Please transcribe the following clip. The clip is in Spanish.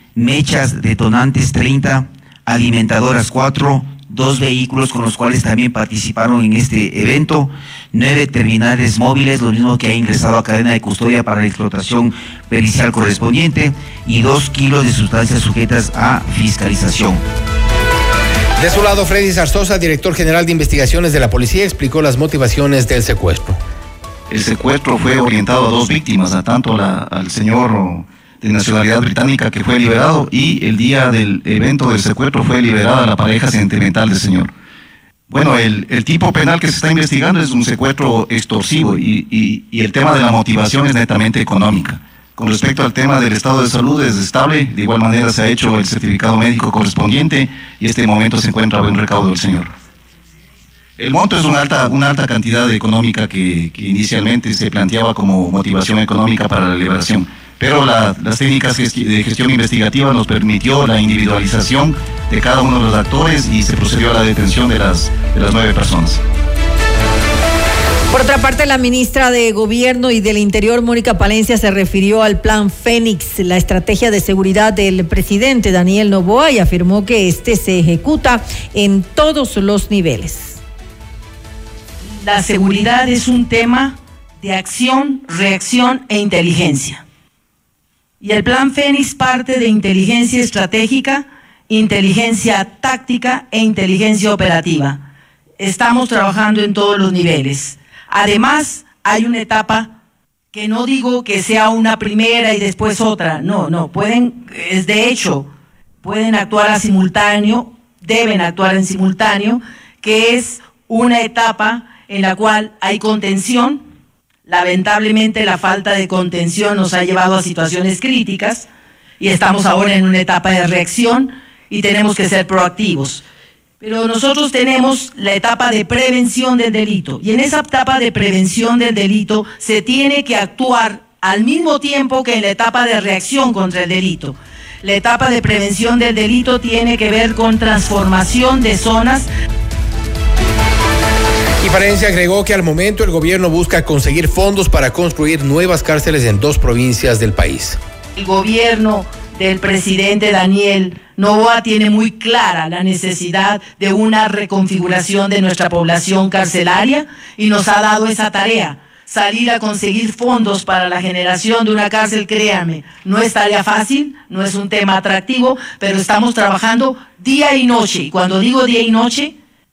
mechas detonantes 30, alimentadoras 4, dos vehículos con los cuales también participaron en este evento, nueve terminales móviles, lo mismo que ha ingresado a cadena de custodia para la explotación pericial correspondiente y dos kilos de sustancias sujetas a fiscalización. De su lado, Freddy Zarzosa, director general de investigaciones de la policía, explicó las motivaciones del secuestro el secuestro fue orientado a dos víctimas, a tanto al señor de nacionalidad británica que fue liberado y el día del evento del secuestro fue liberada la pareja sentimental del señor. Bueno, el, tipo penal que se está investigando es un secuestro extorsivo y, el tema de la motivación es netamente económica. Con respecto al tema del estado de salud es estable, de igual manera se ha hecho el certificado médico correspondiente y este momento se encuentra buen recaudo del señor. El monto es una alta, una alta cantidad económica que, inicialmente se planteaba como motivación económica para la liberación, pero las técnicas de gestión investigativa nos permitió la individualización de cada uno de los actores y se procedió a la detención de las, de las nueve personas. Por otra parte, la ministra de Gobierno y del Interior, Mónica Palencia, se refirió al plan Fénix, la estrategia de seguridad del presidente Daniel Novoa, y afirmó que este se ejecuta en todos los niveles. La seguridad es un tema de acción, reacción e inteligencia. Y el plan Fénix parte de inteligencia estratégica, inteligencia táctica e inteligencia operativa. Estamos trabajando en todos los niveles Además, hay una etapa que no digo que sea una primera y después otra, no, no, pueden, es de hecho, pueden actuar a simultáneo, deben actuar en simultáneo, que es una etapa en la cual hay contención. Lamentablemente la falta de contención nos ha llevado a situaciones críticas y estamos ahora en una etapa de reacción y tenemos que ser proactivos. Pero nosotros tenemos la etapa de prevención del delito y en esa etapa de prevención del delito se tiene que actuar al mismo tiempo que en la etapa de reacción contra el delito. La etapa de prevención del delito tiene que ver con transformación de zonas. Y Valencia agregó que al momento el gobierno busca conseguir fondos para construir nuevas cárceles en dos provincias del país. El gobierno del presidente Daniel Novoa tiene muy clara la necesidad de una reconfiguración de nuestra población carcelaria y nos ha dado esa tarea. Salir a conseguir fondos para la generación de una cárcel, créanme, no es tarea fácil, no es un tema atractivo, pero estamos trabajando día y noche. Y cuando digo día y noche,